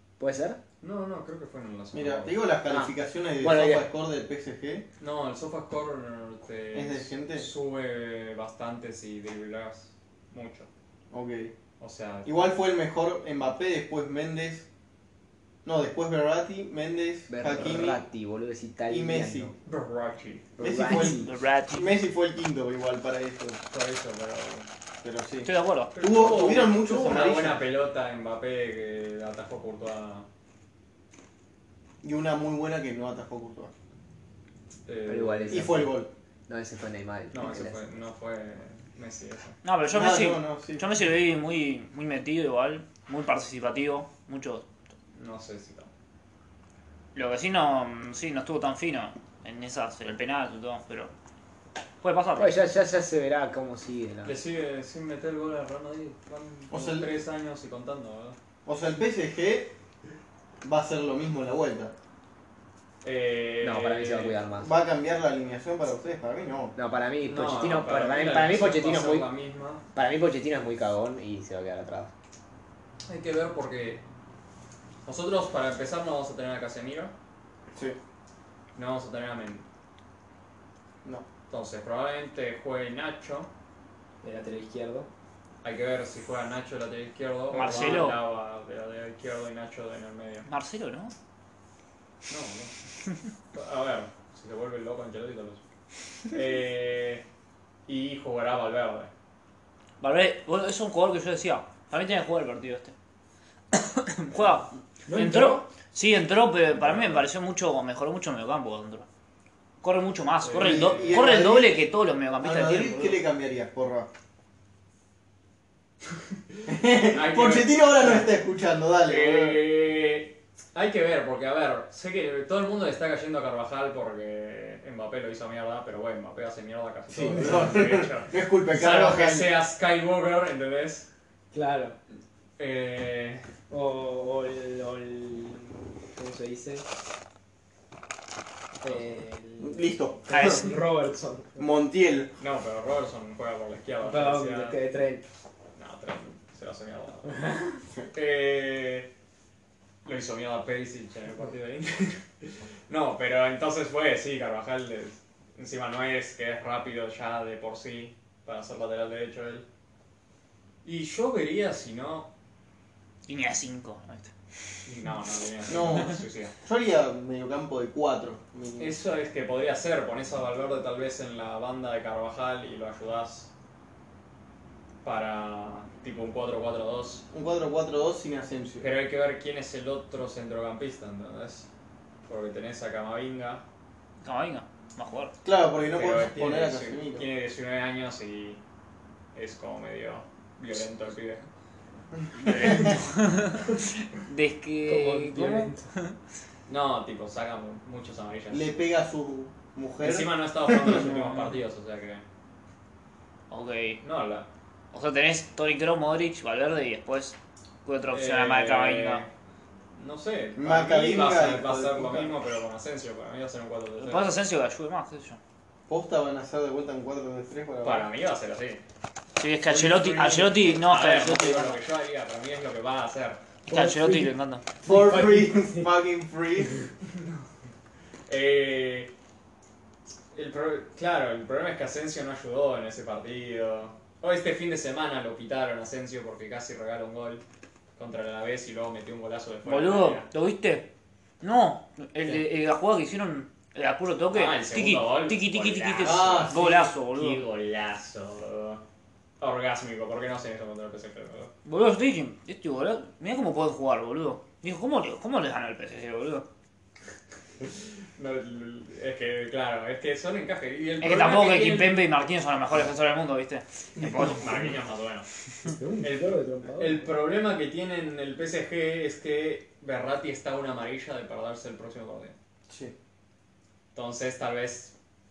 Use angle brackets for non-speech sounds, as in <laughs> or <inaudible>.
¿Puede ser? No, no, creo que fue en la zona. Mira, te digo las calificaciones de Bueno, ya. SofaScore del PSG. No, el SofaScore te ¿Es decente? sube bastante si driblas mucho. Ok. O sea, Igual fue el mejor Mbappé, después Méndez. No, después Verratti, Méndez, Hakimi Berratti, boludo, es italiano. y Messi. Berrati. Messi fue, el, Berratti. Berratti. Messi fue el quinto igual para esto, Por eso, pero. pero sí. Estoy de acuerdo. Pero Tuvo- tuvo- tuvieron muchos tuvo una amarillos. buena pelota Mbappé que atajó Courtois. Y una muy buena que no atajó Courtois. eh, Pero igual es- Y fue el gol. No, ese fue Neymar. No, eso fue, no fue Messi eso. No, pero yo No, Messi. no, no, sí. Yo Messi lo vi muy, muy metido igual, muy participativo, mucho. No sé si no. Lo que sí no, sí, no estuvo tan fino en esas, en el penal y todo, pero puede pasar. Bueno, ya, ya, ya se verá cómo sigue. la- Le sigue sin meter el gol al Real Madrid. Van O como sea, el- tres años y contando, ¿verdad? O sea, el PSG va a hacer lo mismo en la vuelta. Eh, No, para mí se va a cuidar más. ¿Va a cambiar la alineación para ustedes? Para mí no. No, para mí, No, Pochettino, para, para mí, la para mí elección Pochettino va a es ser muy, la misma. para mí Pochettino es muy cagón y se va a quedar atrás. Hay que ver porque nosotros para empezar no vamos a tener a Casemiro, Sí. no vamos a tener a Mendy. No. Entonces probablemente juegue Nacho. De lateral izquierdo. Hay que ver si juega Nacho de lateral izquierdo o Marcelo. Lava de lateral izquierdo y Nacho en el medio. Marcelo, ¿no? No, no. A ver, si se vuelve loco Ancelotti tal vez. Eh, y <laughs> jugará Valverde. Valverde, bueno, es un jugador que yo decía, para mí tiene que jugar el partido este. <coughs> Juega. entró? Sí, entró, pero para mí me pareció mucho, mejoró mucho el mediocampo cuando entró. Corre mucho más, corre el, do- ¿Y- y el corre el Madrid? doble que todos los ¿A mediocampistas Madrid tienen. qué boludo. le cambiarías, porra? Hay que ver. Pochettino ahora no está escuchando, dale. boludo. Eh, Hay que ver, porque a ver, sé que todo el mundo le está cayendo a Carvajal porque Mbappé lo hizo mierda, pero bueno, Mbappé hace mierda casi Sí, todo. el no. mundo, de hecho. <laughs> No es culpa de Salvo que Carvajal. sea Skywalker, ¿entendés? Claro. Eh, O, o el, o el- ¿Cómo se dice? El, Listo. Ah, es- Robertson. Montiel. no, pero Robertson juega por la <laughs> izquierda. Perdón, ya que decía- de tren. No, Trent se lo hace mierda. <laughs> eh, lo hizo mierda Perisic en el partido de Inter. <laughs> no, pero entonces fue, sí, Carvajal. es- encima no es que es rápido ya de por sí para ser lateral derecho él. Y yo vería si no. Línea 5. ahí está. No, no, tenía- No. suicida. Yo haría mediocampo de 4. Eso es que podría ser, pones a Valverde tal vez en la banda de Carvajal y lo ayudás para tipo un 4-4-2. Un 4-4-2 sin Asensio. Pero hay que ver quién es el otro centrocampista, ¿entendés? Porque tenés a Camavinga. Camavinga, va a jugar. Claro, porque no pero este, podés tiene, poner a 19 Casemiro. tiene 19 años y es como medio violento el <laughs> pibe. Desde que. ¿cómo? no, tipo, saca mu- muchas amarillas. Le pega a su mujer. Encima no ha estado jugando <laughs> los últimos partidos, o sea que... Ok. No, la... O sea, tenés Toni Kroos, Modric, Valverde y después. ¿Qué otra opción Eh, además de Camavinga? No sé. Maca para mí va a Vinga, ser, va a hijo de ser lo puta. mismo, pero con Asensio. Para mí va a ser un 4 Lo 3 que pasa es Asensio que ayude más, qué sé yo. Posta van a hacer de vuelta en 4-3-3 para... Para mí va a ser así. Sí, es que Ancelotti, Ancelotti, no, A es que ver, Ancelotti, digo lo que yo haría, para mí es lo que va a hacer. es que Ancelotti le encanta. <laughs> For free, fucking free. Eh, el pro- Claro, el problema es que Asensio no ayudó en ese partido. O este fin de semana lo pitaron a Asensio porque casi regaló un gol contra el Alavés y luego metió un golazo de fuera. de Boludo, área. ¿lo viste? No, el, el- la jugada que hicieron, el apuro toque, Ah, el tiki, segundo gol, tiki, tiki, tiki, tiki, golazo. Ah, sí. golazo, Qué boludo. golazo, boludo. Orgásmico, ¿por qué no hacen eso contra el PSG, boludo? Boludo, yo te dije, este boludo, mirá cómo pueden jugar, boludo. Dijo, ¿cómo le, cómo le ganó el PSG, boludo? No, es que, claro, es que son encajes. Y el Es que problema tampoco que tienen- Kimpembe y Martínez son los mejores defensores del mundo, ¿viste? Marquinhos más bueno. Un El- toro de trompador. El problema que tienen el PSG es que Berratti está a una amarilla de perderse el próximo partido. Sí. Entonces, tal vez